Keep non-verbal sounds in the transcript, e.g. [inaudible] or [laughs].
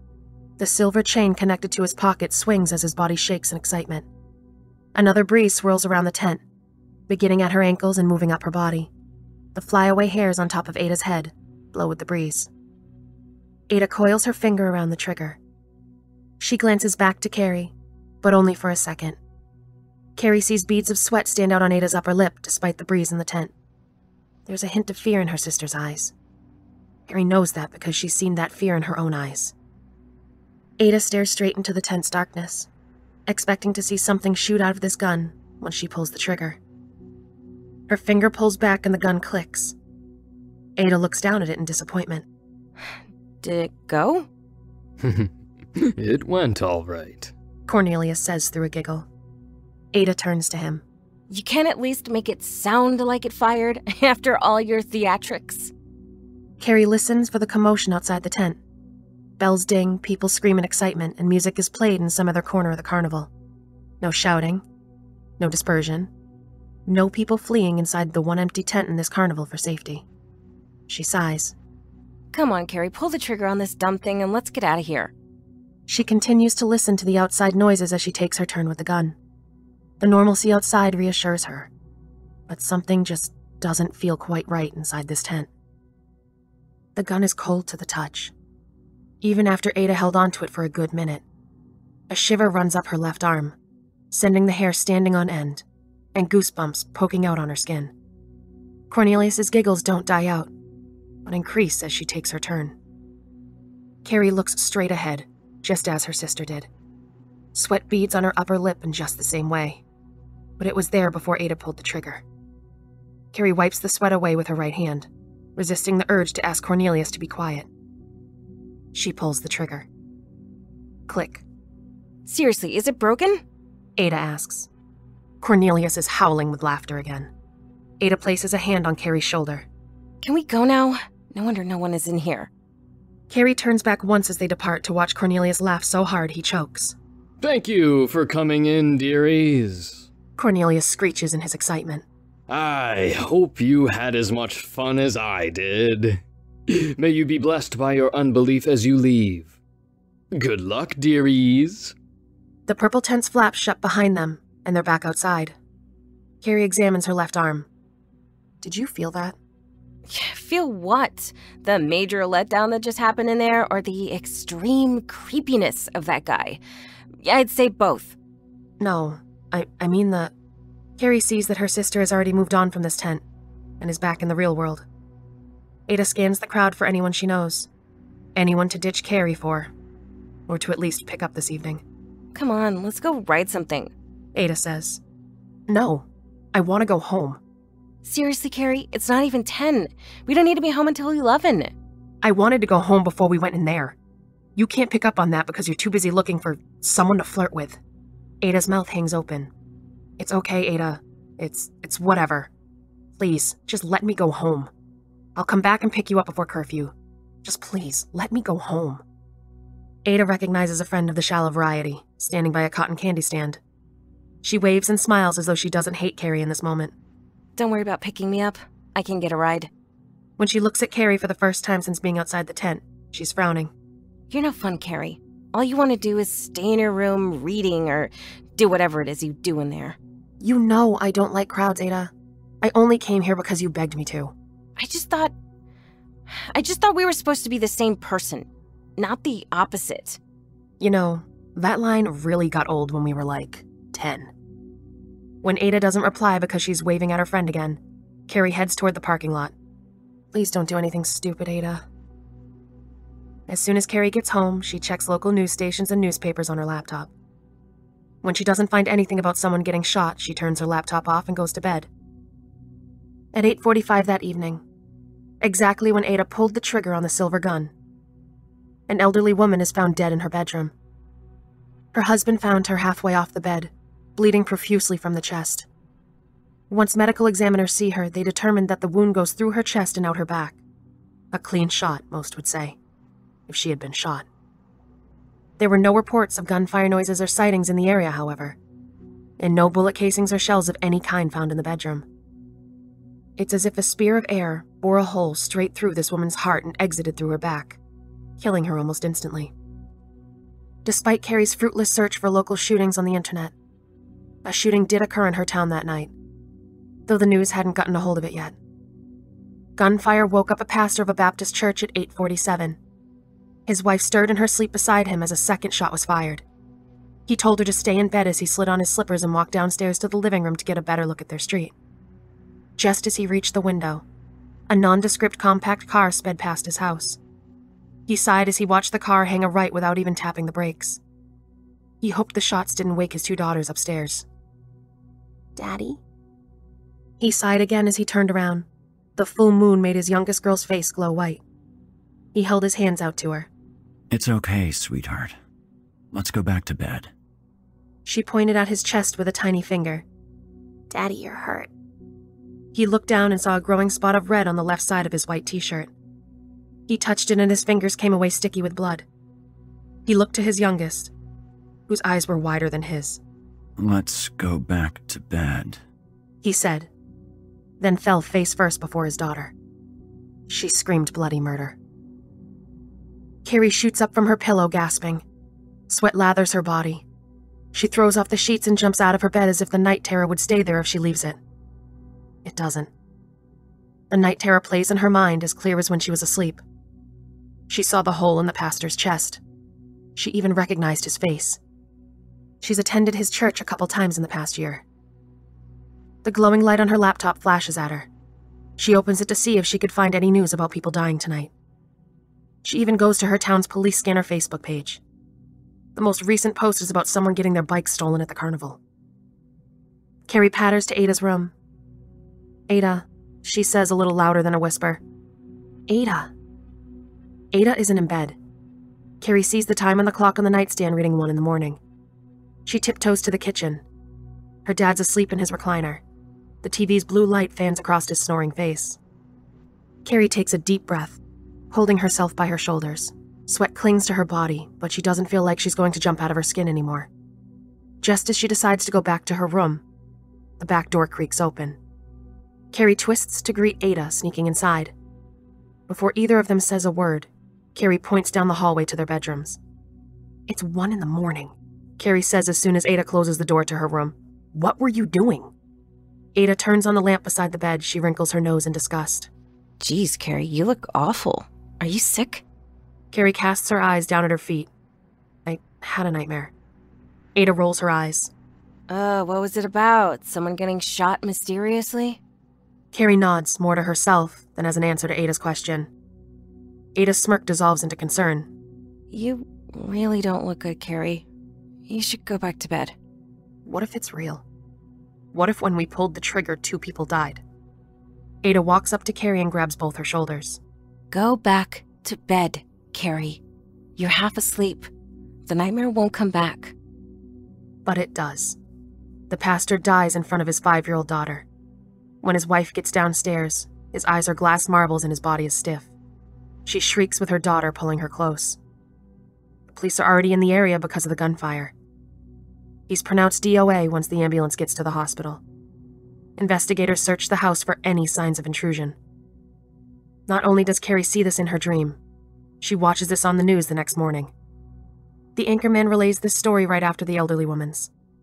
The silver chain connected to his pocket swings as his body shakes in excitement. Another breeze swirls around the tent, beginning at her ankles and moving up her body. The flyaway hairs on top of Ada's head blow with the breeze. Ada coils her finger around the trigger. She glances back to Carrie, but only for a second. Carrie sees beads of sweat stand out on Ada's upper lip despite the breeze in the tent. There's a hint of fear in her sister's eyes. Carrie knows that because she's seen that fear in her own eyes. Ada stares straight into the tent's darkness, expecting to see something shoot out of this gun when she pulls the trigger. Her finger pulls back and the gun clicks. Ada looks down at it in disappointment. Did it go? [laughs] it went all right. Cornelius says through a giggle. Ada turns to him. You can at least make it sound like it fired [laughs] after all your theatrics. Carrie listens for the commotion outside the tent. Bells ding, people scream in excitement, and music is played in some other corner of the carnival. No shouting, no dispersion, no people fleeing inside the one empty tent in this carnival for safety. She sighs. Come on, Carrie, pull the trigger on this dumb thing and let's get out of here. She continues to listen to the outside noises as she takes her turn with the gun. The normalcy outside reassures her, but something just doesn't feel quite right inside this tent. The gun is cold to the touch, even after Ada held onto it for a good minute. A shiver runs up her left arm, sending the hair standing on end, and goosebumps poking out on her skin. Cornelius's giggles don't die out, but increase as she takes her turn. Carrie looks straight ahead, just as her sister did. Sweat beads on her upper lip in just the same way, but it was there before Ada pulled the trigger. Carrie wipes the sweat away with her right hand, resisting the urge to ask Cornelius to be quiet. She pulls the trigger. Click. Seriously, is it broken? Ada asks. Cornelius is howling with laughter again. Ada places a hand on Carrie's shoulder. Can we go now? No wonder no one is in here. Carrie turns back once as they depart to watch Cornelius laugh so hard he chokes. Thank you for coming in, dearies. Cornelius screeches in his excitement. I hope you had as much fun as I did. May you be blessed by your unbelief as you leave. Good luck, dearies. The purple tent's flaps shut behind them, and they're back outside. Carrie examines her left arm. Did you feel that? Feel what? The major letdown that just happened in there, or the extreme creepiness of that guy? I'd say both. No, I, I mean the. Carrie sees that her sister has already moved on from this tent and is back in the real world. Ada scans the crowd for anyone she knows. Anyone to ditch Carrie for. Or to at least pick up this evening. Come on, let's go ride something. Ada says. No, I want to go home. Seriously, Carrie, it's not even 10. We don't need to be home until 11. I wanted to go home before we went in there. You can't pick up on that because you're too busy looking for someone to flirt with. Ada's mouth hangs open. It's okay, Ada. It's it's whatever. Please, just let me go home. I'll come back and pick you up before curfew. Just please, let me go home. Ada recognizes a friend of the shallow variety, standing by a cotton candy stand. She waves and smiles as though she doesn't hate Carrie in this moment. Don't worry about picking me up. I can get a ride. When she looks at Carrie for the first time since being outside the tent, she's frowning. You're no fun, Carrie. All you want to do is stay in your room reading or do whatever it is you do in there. You know I don't like crowds, Ada. I only came here because you begged me to. I just thought. I just thought we were supposed to be the same person, not the opposite. You know, that line really got old when we were like 10. When Ada doesn't reply because she's waving at her friend again, Carrie heads toward the parking lot. Please don't do anything stupid, Ada. As soon as Carrie gets home, she checks local news stations and newspapers on her laptop. When she doesn't find anything about someone getting shot, she turns her laptop off and goes to bed. At 8:45 that evening, exactly when Ada pulled the trigger on the silver gun, an elderly woman is found dead in her bedroom. Her husband found her halfway off the bed, bleeding profusely from the chest. Once medical examiners see her, they determine that the wound goes through her chest and out her back. A clean shot, most would say, if she had been shot. There were no reports of gunfire noises or sightings in the area, however, and no bullet casings or shells of any kind found in the bedroom. It's as if a spear of air bore a hole straight through this woman's heart and exited through her back, killing her almost instantly. Despite Carrie's fruitless search for local shootings on the internet, a shooting did occur in her town that night, though the news hadn't gotten a hold of it yet. Gunfire woke up a pastor of a Baptist church at 847. His wife stirred in her sleep beside him as a second shot was fired. He told her to stay in bed as he slid on his slippers and walked downstairs to the living room to get a better look at their street. Just as he reached the window, a nondescript compact car sped past his house. He sighed as he watched the car hang a right without even tapping the brakes. He hoped the shots didn't wake his two daughters upstairs. Daddy? He sighed again as he turned around. The full moon made his youngest girl's face glow white. He held his hands out to her. It's okay, sweetheart. Let's go back to bed. She pointed at his chest with a tiny finger. Daddy, you're hurt. He looked down and saw a growing spot of red on the left side of his white t shirt. He touched it and his fingers came away sticky with blood. He looked to his youngest, whose eyes were wider than his. Let's go back to bed. He said, then fell face first before his daughter. She screamed bloody murder. Carrie shoots up from her pillow, gasping. Sweat lathers her body. She throws off the sheets and jumps out of her bed as if the night terror would stay there if she leaves it. It doesn't. The night terror plays in her mind as clear as when she was asleep. She saw the hole in the pastor's chest. She even recognized his face. She's attended his church a couple times in the past year. The glowing light on her laptop flashes at her. She opens it to see if she could find any news about people dying tonight. She even goes to her town's police scanner Facebook page. The most recent post is about someone getting their bike stolen at the carnival. Carrie patters to Ada's room. Ada, she says a little louder than a whisper. Ada. Ada isn't in bed. Carrie sees the time on the clock on the nightstand reading one in the morning. She tiptoes to the kitchen. Her dad's asleep in his recliner. The TV's blue light fans across his snoring face. Carrie takes a deep breath, holding herself by her shoulders. Sweat clings to her body, but she doesn't feel like she's going to jump out of her skin anymore. Just as she decides to go back to her room, the back door creaks open. Carrie twists to greet Ada sneaking inside. Before either of them says a word, Carrie points down the hallway to their bedrooms. It's one in the morning, Carrie says as soon as Ada closes the door to her room. What were you doing? Ada turns on the lamp beside the bed. She wrinkles her nose in disgust. Geez, Carrie, you look awful. Are you sick? Carrie casts her eyes down at her feet. I had a nightmare. Ada rolls her eyes. Uh, what was it about? Someone getting shot mysteriously? Carrie nods, more to herself than as an answer to Ada's question. Ada's smirk dissolves into concern. You really don't look good, Carrie. You should go back to bed. What if it's real? What if when we pulled the trigger, two people died? Ada walks up to Carrie and grabs both her shoulders. Go back to bed, Carrie. You're half asleep. The nightmare won't come back. But it does. The pastor dies in front of his five year old daughter. When his wife gets downstairs, his eyes are glass marbles and his body is stiff. She shrieks with her daughter pulling her close. The police are already in the area because of the gunfire. He's pronounced DOA once the ambulance gets to the hospital. Investigators search the house for any signs of intrusion. Not only does Carrie see this in her dream, she watches this on the news the next morning. The anchorman relays this story right after the elderly woman's.